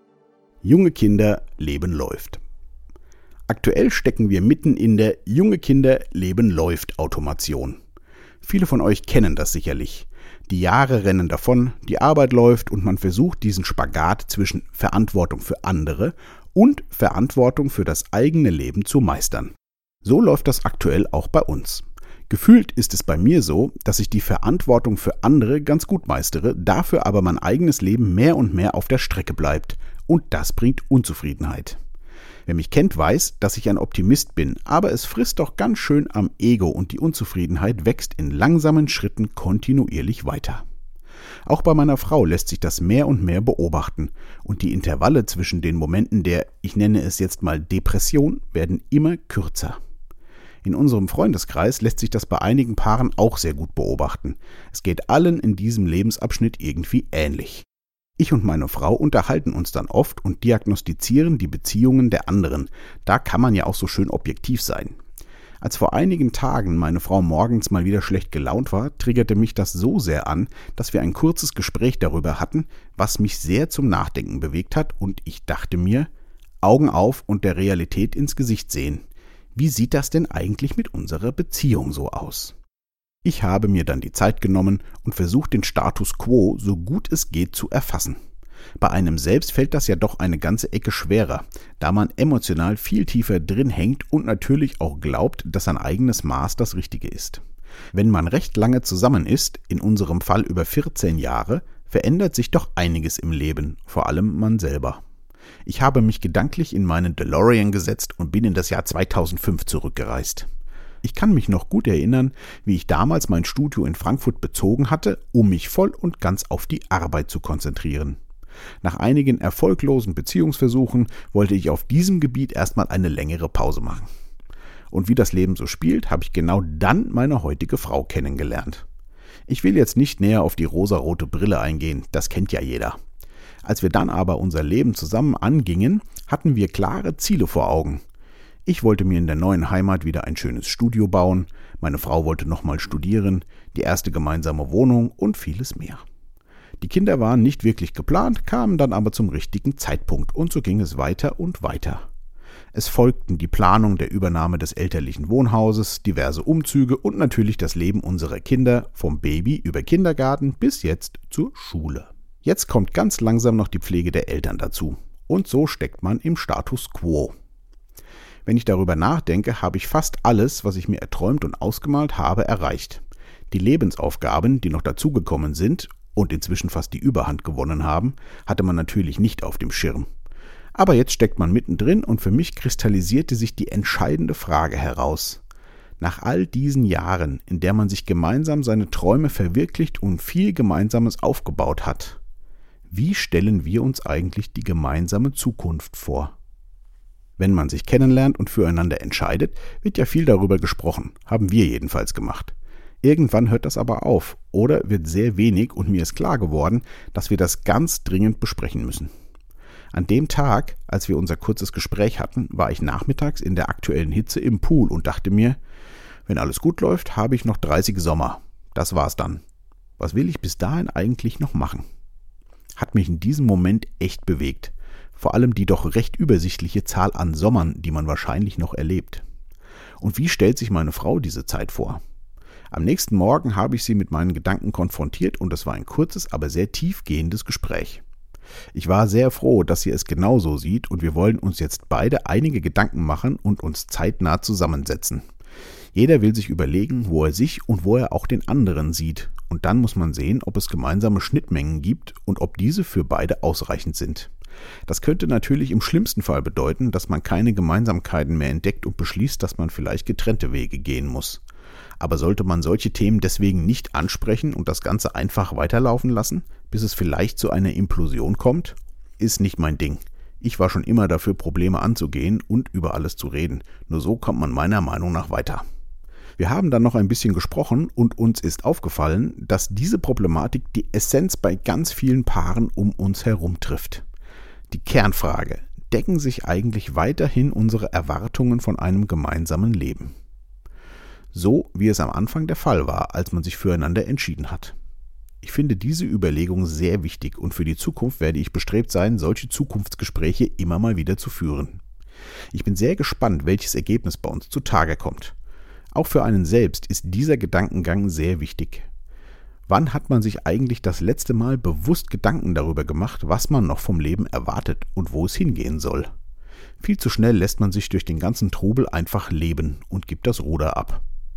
Junge Kinder, Leben läuft. Aktuell stecken wir mitten in der Junge Kinder, Leben läuft Automation. Viele von euch kennen das sicherlich. Die Jahre rennen davon, die Arbeit läuft und man versucht diesen Spagat zwischen Verantwortung für andere und Verantwortung für das eigene Leben zu meistern. So läuft das aktuell auch bei uns. Gefühlt ist es bei mir so, dass ich die Verantwortung für andere ganz gut meistere, dafür aber mein eigenes Leben mehr und mehr auf der Strecke bleibt. Und das bringt Unzufriedenheit. Wer mich kennt, weiß, dass ich ein Optimist bin, aber es frisst doch ganz schön am Ego und die Unzufriedenheit wächst in langsamen Schritten kontinuierlich weiter. Auch bei meiner Frau lässt sich das mehr und mehr beobachten, und die Intervalle zwischen den Momenten der, ich nenne es jetzt mal Depression, werden immer kürzer. In unserem Freundeskreis lässt sich das bei einigen Paaren auch sehr gut beobachten. Es geht allen in diesem Lebensabschnitt irgendwie ähnlich. Ich und meine Frau unterhalten uns dann oft und diagnostizieren die Beziehungen der anderen. Da kann man ja auch so schön objektiv sein. Als vor einigen Tagen meine Frau morgens mal wieder schlecht gelaunt war, triggerte mich das so sehr an, dass wir ein kurzes Gespräch darüber hatten, was mich sehr zum Nachdenken bewegt hat, und ich dachte mir, Augen auf und der Realität ins Gesicht sehen. Wie sieht das denn eigentlich mit unserer Beziehung so aus? Ich habe mir dann die Zeit genommen und versucht, den Status quo so gut es geht zu erfassen. Bei einem selbst fällt das ja doch eine ganze Ecke schwerer, da man emotional viel tiefer drin hängt und natürlich auch glaubt, dass sein eigenes Maß das Richtige ist. Wenn man recht lange zusammen ist, in unserem Fall über 14 Jahre, verändert sich doch einiges im Leben, vor allem man selber. Ich habe mich gedanklich in meinen DeLorean gesetzt und bin in das Jahr 2005 zurückgereist. Ich kann mich noch gut erinnern, wie ich damals mein Studio in Frankfurt bezogen hatte, um mich voll und ganz auf die Arbeit zu konzentrieren. Nach einigen erfolglosen Beziehungsversuchen wollte ich auf diesem Gebiet erstmal eine längere Pause machen. Und wie das Leben so spielt, habe ich genau dann meine heutige Frau kennengelernt. Ich will jetzt nicht näher auf die rosarote Brille eingehen, das kennt ja jeder. Als wir dann aber unser Leben zusammen angingen, hatten wir klare Ziele vor Augen. Ich wollte mir in der neuen Heimat wieder ein schönes Studio bauen, meine Frau wollte nochmal studieren, die erste gemeinsame Wohnung und vieles mehr. Die Kinder waren nicht wirklich geplant, kamen dann aber zum richtigen Zeitpunkt, und so ging es weiter und weiter. Es folgten die Planung der Übernahme des elterlichen Wohnhauses, diverse Umzüge und natürlich das Leben unserer Kinder vom Baby über Kindergarten bis jetzt zur Schule. Jetzt kommt ganz langsam noch die Pflege der Eltern dazu. Und so steckt man im Status quo. Wenn ich darüber nachdenke, habe ich fast alles, was ich mir erträumt und ausgemalt habe, erreicht. Die Lebensaufgaben, die noch dazugekommen sind und inzwischen fast die Überhand gewonnen haben, hatte man natürlich nicht auf dem Schirm. Aber jetzt steckt man mittendrin und für mich kristallisierte sich die entscheidende Frage heraus. Nach all diesen Jahren, in der man sich gemeinsam seine Träume verwirklicht und viel Gemeinsames aufgebaut hat, wie stellen wir uns eigentlich die gemeinsame Zukunft vor? Wenn man sich kennenlernt und füreinander entscheidet, wird ja viel darüber gesprochen, haben wir jedenfalls gemacht. Irgendwann hört das aber auf oder wird sehr wenig und mir ist klar geworden, dass wir das ganz dringend besprechen müssen. An dem Tag, als wir unser kurzes Gespräch hatten, war ich nachmittags in der aktuellen Hitze im Pool und dachte mir, wenn alles gut läuft, habe ich noch 30 Sommer. Das war's dann. Was will ich bis dahin eigentlich noch machen? Hat mich in diesem Moment echt bewegt. Vor allem die doch recht übersichtliche Zahl an Sommern, die man wahrscheinlich noch erlebt. Und wie stellt sich meine Frau diese Zeit vor? Am nächsten Morgen habe ich sie mit meinen Gedanken konfrontiert und es war ein kurzes, aber sehr tiefgehendes Gespräch. Ich war sehr froh, dass sie es genauso sieht und wir wollen uns jetzt beide einige Gedanken machen und uns zeitnah zusammensetzen. Jeder will sich überlegen, wo er sich und wo er auch den anderen sieht, und dann muss man sehen, ob es gemeinsame Schnittmengen gibt und ob diese für beide ausreichend sind. Das könnte natürlich im schlimmsten Fall bedeuten, dass man keine Gemeinsamkeiten mehr entdeckt und beschließt, dass man vielleicht getrennte Wege gehen muss. Aber sollte man solche Themen deswegen nicht ansprechen und das Ganze einfach weiterlaufen lassen, bis es vielleicht zu einer Implosion kommt? Ist nicht mein Ding. Ich war schon immer dafür, Probleme anzugehen und über alles zu reden. Nur so kommt man meiner Meinung nach weiter. Wir haben dann noch ein bisschen gesprochen und uns ist aufgefallen, dass diese Problematik die Essenz bei ganz vielen Paaren um uns herum trifft. Die Kernfrage, decken sich eigentlich weiterhin unsere Erwartungen von einem gemeinsamen Leben? so wie es am Anfang der Fall war, als man sich füreinander entschieden hat. Ich finde diese Überlegung sehr wichtig und für die Zukunft werde ich bestrebt sein, solche Zukunftsgespräche immer mal wieder zu führen. Ich bin sehr gespannt, welches Ergebnis bei uns zutage kommt. Auch für einen selbst ist dieser Gedankengang sehr wichtig. Wann hat man sich eigentlich das letzte Mal bewusst Gedanken darüber gemacht, was man noch vom Leben erwartet und wo es hingehen soll? Viel zu schnell lässt man sich durch den ganzen Trubel einfach leben und gibt das Ruder ab.